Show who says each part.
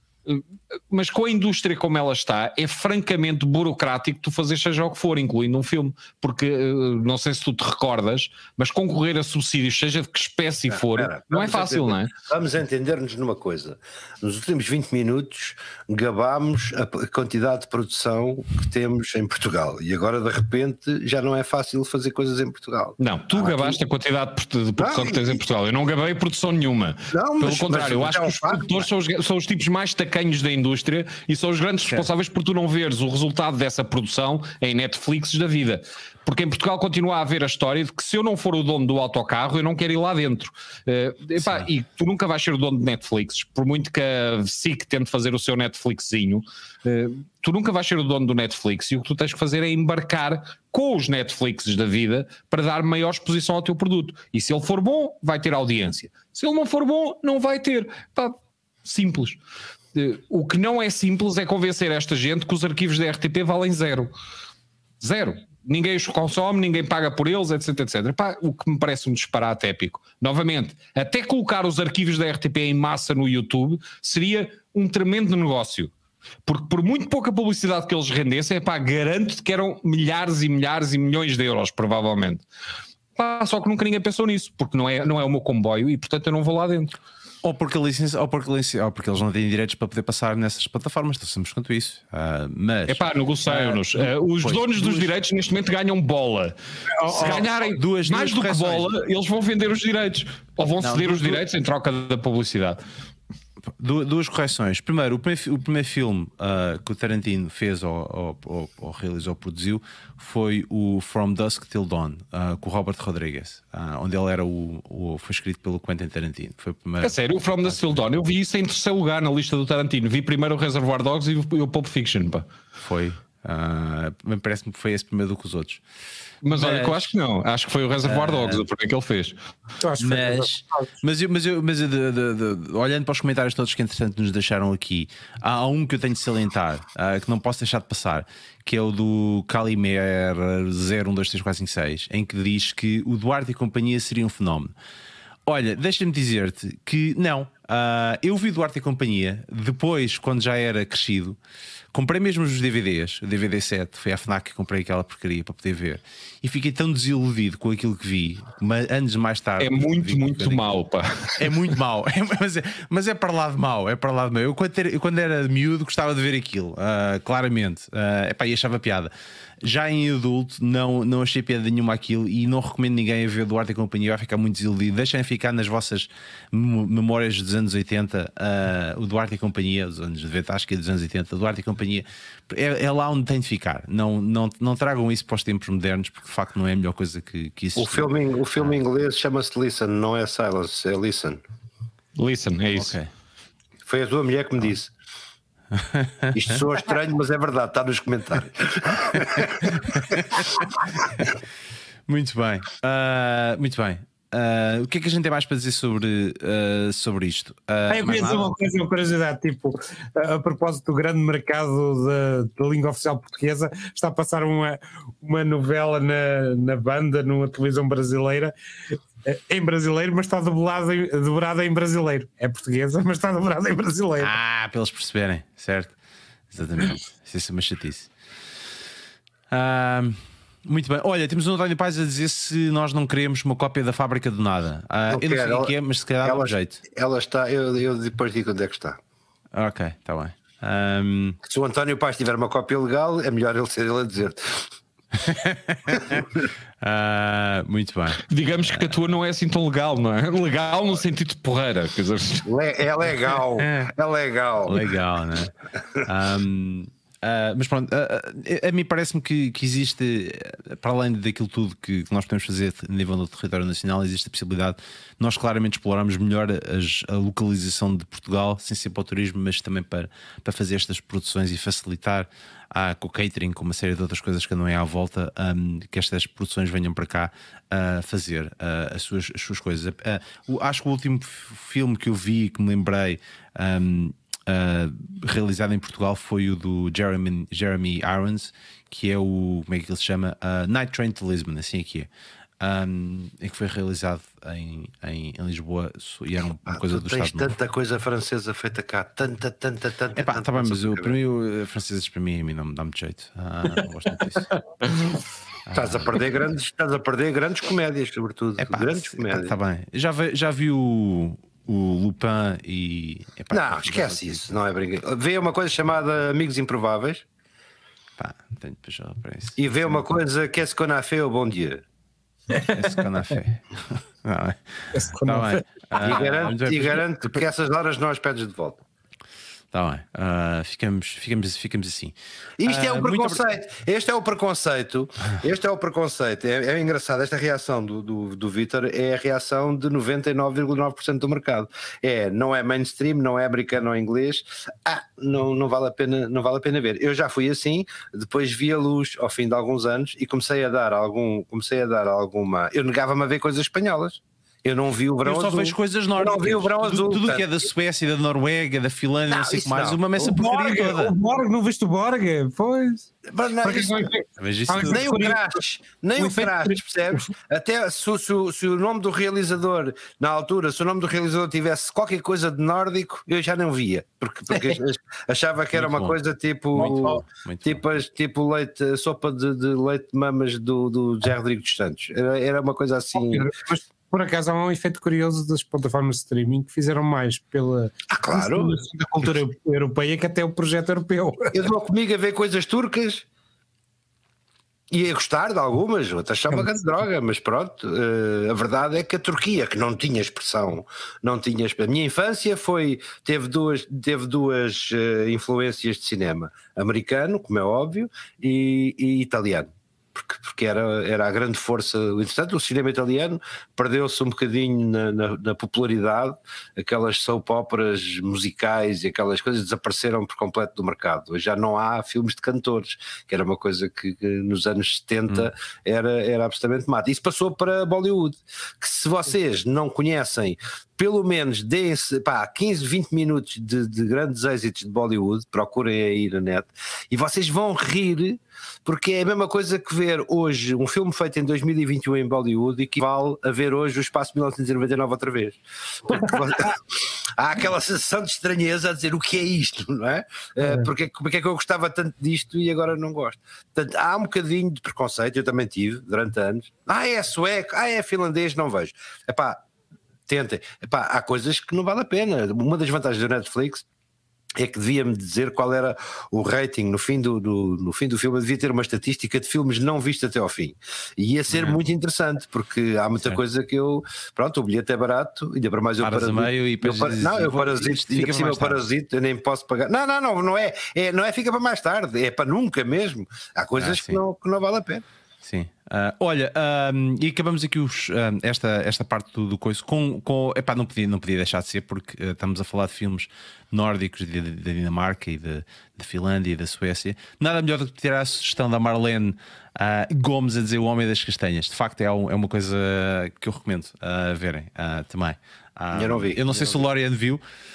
Speaker 1: mas com a indústria como ela está, é francamente burocrático tu fazer seja o que for, incluindo um filme, porque eh, não sei se tu te recordas, mas concorrer a subsídios, seja de que espécie for, não é fácil,
Speaker 2: entender,
Speaker 1: não é?
Speaker 2: Vamos entender-nos numa coisa: nos últimos 20 minutos gabámos a quantidade de produção que temos em Portugal e agora de repente já não é fácil fazer coisas em Portugal.
Speaker 1: Não, tu ah, gabaste a quantidade de produção não, que tens em Portugal, eu não gabei produção nenhuma. Não, Pelo mas, contrário, mas, eu acho que os produtores são os, são os tipos mais tacanhos da indústria e são os grandes responsáveis por tu não veres o resultado dessa produção em Netflix da vida. Porque em Portugal continua a haver a história de que se eu não for o dono do autocarro, eu não quero ir lá dentro. Uh, epá, e tu nunca vais ser o dono de Netflix, por muito que a SIC tente fazer o seu Netflixinho, uh, tu nunca vais ser o dono do Netflix e o que tu tens que fazer é embarcar com os Netflixes da vida para dar maior exposição ao teu produto. E se ele for bom, vai ter audiência. Se ele não for bom, não vai ter. Pá, simples o que não é simples é convencer esta gente que os arquivos da RTP valem zero. Zero. Ninguém os consome, ninguém paga por eles, etc, etc. Pá, o que me parece um disparate épico. Novamente, até colocar os arquivos da RTP em massa no YouTube seria um tremendo negócio. Porque por muito pouca publicidade que eles rendessem, pá, garanto que eram milhares e milhares e milhões de euros, provavelmente. Pá, só que nunca ninguém pensou nisso, porque não é, não é o meu comboio e portanto eu não vou lá dentro.
Speaker 3: Ou porque, licença, ou, porque licença, ou porque eles não têm direitos para poder passar nessas plataformas, estamos quanto isso. Uh, mas.
Speaker 1: É pá, negociam-nos. Uh, os pois, donos duas... dos direitos neste momento ganham bola. Oh, Se ganharem duas, mais duas do que bola, eles vão vender os direitos. Ou vão não, ceder os direitos em troca da publicidade
Speaker 3: duas correções. Primeiro, o primeiro, o primeiro filme uh, que o Tarantino fez ou, ou, ou, realizou, produziu, foi o From Dusk Till Dawn, uh, com o Robert Rodriguez, uh, onde ele era o, o, foi escrito pelo Quentin Tarantino. Foi
Speaker 1: primeiro. É sério, o From Dusk Till Dawn, eu vi isso em terceiro lugar na lista do Tarantino. Vi primeiro o Reservoir Dogs e o, o Pulp Fiction. Pá.
Speaker 3: Foi. Uh, Parece-me que foi esse primeiro do que os outros.
Speaker 1: Mas, mas, olha que eu acho que não, acho que foi o Reservoir uh, Dogs, o porquê que ele fez.
Speaker 3: Mas, mas, eu, mas, eu, mas eu, de, de, de, olhando para os comentários todos que entretanto nos deixaram aqui, há um que eu tenho de salientar, uh, que não posso deixar de passar, que é o do Calimer 01234556, em que diz que o Duarte e companhia seria um fenómeno. Olha, deixa-me dizer-te que não. Uh, eu vi Duarte e companhia depois, quando já era crescido. Comprei mesmo os DVDs, o DVD 7, foi a FNAC que comprei aquela porcaria para poder ver. E fiquei tão desiludido com aquilo que vi, mas anos mais tarde.
Speaker 1: É muito, muito mau, pá.
Speaker 3: É muito mau, é, mas, é, mas é para lá de mau, é para lá de mau. Eu quando era, quando era miúdo gostava de ver aquilo, uh, claramente, uh, epá, e achava piada. Já em adulto, não, não achei piada nenhuma aquilo e não recomendo ninguém a ver Duarte e Companhia, vai ficar muito desiludido. Deixem ficar nas vossas memórias dos anos 80, uh, ah, o Duarte e Companhia, dos anos 90, acho que é dos anos 80, Duarte e Companhia, é, é, lá onde tem de ficar. Não, não, não tragam isso para os tempos modernos, porque de facto não é a melhor coisa que, que
Speaker 2: isso. O filme, o filme inglês chama-se Listen, não é Silence, é Listen.
Speaker 1: Listen, é isso. Okay.
Speaker 2: Foi a tua mulher que me disse. Isto soa estranho, mas é verdade, está nos comentários.
Speaker 3: muito bem, uh, muito bem. Uh, o que é que a gente tem mais para dizer sobre, uh, sobre isto?
Speaker 4: Uh, eu queria dizer uma coisa, uma curiosidade, tipo, a propósito do grande mercado da, língua oficial portuguesa, está a passar uma, uma novela na, na banda, numa televisão brasileira, em brasileiro, mas está dublada em, dublada em brasileiro. É portuguesa, mas está dublada em brasileiro.
Speaker 3: Ah, para eles perceberem, certo? Exatamente. Isso é uma chatice. Uh, muito bem. Olha, temos um António Paz a dizer se nós não queremos uma cópia da fábrica do nada. Uh, eu não sei o que é, mas se calhar ela, dá um jeito.
Speaker 2: Ela está, eu, eu depois digo onde é que está.
Speaker 3: Ok, está bem. Um...
Speaker 2: Se o António Paz tiver uma cópia legal, é melhor ele ser ele a dizer.
Speaker 3: uh, muito bem.
Speaker 1: Digamos que a tua não é assim tão legal, não é? Legal no sentido de porreira.
Speaker 2: É legal, é legal.
Speaker 3: Legal, né? Um, Uh, mas pronto, uh, a mim parece-me que, que, existe, para além daquilo tudo que, que, nós podemos fazer a nível do território nacional, existe a possibilidade de nós claramente explorarmos melhor as, a localização de Portugal, sem ser para o turismo, mas também para, para fazer estas produções e facilitar ah, com o catering, com uma série de outras coisas que andam aí à volta, um, que estas produções venham para cá a fazer uh, as, suas, as suas coisas. Uh, acho que o último filme que eu vi que me lembrei. Um, uh, realizado em Portugal foi o do Jeremy, Jeremy Irons, que é o. Como é que ele se chama? Uh, Night Train to Lisbon, assim é que é. Um, em que foi realizado em, em, em Lisboa e era uma ah, coisa do
Speaker 2: tens
Speaker 3: Estado
Speaker 2: tanta
Speaker 3: novo.
Speaker 2: coisa francesa feita cá, tanta, tanta, tanta.
Speaker 3: É tá bem, mas eu, para mim, o, franceses para mim, a mim não me dá muito jeito. Ah, não gosto muito disso.
Speaker 2: Estás a perder grandes, estás a perder grandes comédias, sobretudo.
Speaker 3: Epá,
Speaker 2: grandes comédias.
Speaker 3: Está bem. Já vi, já vi o, o Lupin e.
Speaker 2: Epá, não, esquece isso, não é brincadeira. Vê uma coisa chamada Amigos Improváveis.
Speaker 3: Pá, tenho para isso.
Speaker 2: E vê uma coisa que é se conafé ou bom dia.
Speaker 3: Esse conafé. Não, é. Esse conafé.
Speaker 2: Tá e garanto, e garanto que essas horas não as pedes de volta.
Speaker 3: Está bem, uh, ficamos, ficamos, ficamos assim.
Speaker 2: Isto é o preconceito. Este é o preconceito. Este é o preconceito. É, é engraçado. Esta reação do, do, do Vitor é a reação de 99,9% do mercado. É, não é mainstream, não é americano ou inglês. Ah, não, não, vale a pena, não vale a pena ver. Eu já fui assim, depois vi a luz ao fim de alguns anos e comecei a dar algum, comecei a dar alguma. Eu negava-me a ver coisas espanholas. Eu não vi o verão
Speaker 3: azul.
Speaker 2: Eu
Speaker 3: só vejo coisas nórdicas.
Speaker 2: não vi o verão azul.
Speaker 3: Tudo, o que é da Suécia, da Noruega, da Finlândia, não, não sei o que mais, não. uma messa porcaria toda.
Speaker 4: O Borg, não viste o Borg? Pois.
Speaker 2: Mas não, isso, isso nem o Crash, nem o, o Crash, percebes? Até se, se, se, o nome do realizador, na altura, se o nome do realizador tivesse qualquer coisa de nórdico, eu já não via, porque, porque achava que era Muito uma bom. coisa tipo, tipo, tipo leite, sopa de, de, leite de mamas do, do José Rodrigo dos Santos. Era, era uma coisa assim.
Speaker 4: Por acaso há um efeito curioso das plataformas de streaming que fizeram mais pela
Speaker 2: ah, claro.
Speaker 4: da cultura europeia que até o projeto europeu.
Speaker 2: Eu dou comigo a ver coisas turcas e a gostar de algumas, outras são uma grande droga, mas pronto, uh, a verdade é que a Turquia, que não tinha expressão, não tinha A minha infância foi, teve duas, teve duas uh, influências de cinema, americano, como é óbvio, e, e italiano porque, porque era, era a grande força. Entretanto, o cinema italiano perdeu-se um bocadinho na, na, na, popularidade, aquelas soap operas musicais e aquelas coisas desapareceram por completo do mercado. Hoje já não há filmes de cantores, que era uma coisa que, que nos anos 70 hum. era, era absolutamente mata. Isso passou para Bollywood, que se vocês não conhecem pelo menos deem-se pá, 15, 20 minutos de, de, grandes êxitos de Bollywood, procurem aí na net, e vocês vão rir, porque é a mesma coisa que ver hoje um filme feito em 2021 em Bollywood equivale a ver hoje o Espaço 1999 outra vez. Há aquela sensação de estranheza a dizer o que é isto, não é? Eh, é. Porque, porque é que eu gostava tanto disto e agora não gosto? Portanto, há um bocadinho de preconceito, eu também tive durante anos. Ah, é sueco, ah, é finlandês, não vejo. Epá, tentem. Epá, há coisas que não vale a pena. Uma das vantagens da Netflix é que devia-me dizer qual era o rating no fim do, do, no fim do filme. Eu devia ter uma estatística de filmes não vistos até ao fim. E ia ser uhum. muito interessante, porque há muita coisa que eu. Pronto, o bilhete é barato, ainda para mais eu
Speaker 3: parasito. Meio e
Speaker 2: eu par, não, eu parasito, ainda por cima eu parasito, eu nem posso pagar. Não, não, não, não é, é, não é fica para mais tarde, é para nunca mesmo. Há coisas ah, que, não, que não vale a pena.
Speaker 3: Sim. Uh, olha, um, e acabamos aqui os, um, esta, esta parte do, do coisa com. com epá, não, podia, não podia deixar de ser, porque uh, estamos a falar de filmes nórdicos da Dinamarca e de, de, Finlândia e da Suécia. Nada melhor do que tirar a sugestão da Marlene uh, Gomes a dizer O Homem das Castanhas. De facto, é, um, é uma coisa que eu recomendo a verem também.
Speaker 2: eu não vi.
Speaker 3: Eu não sei se o Lorian viu.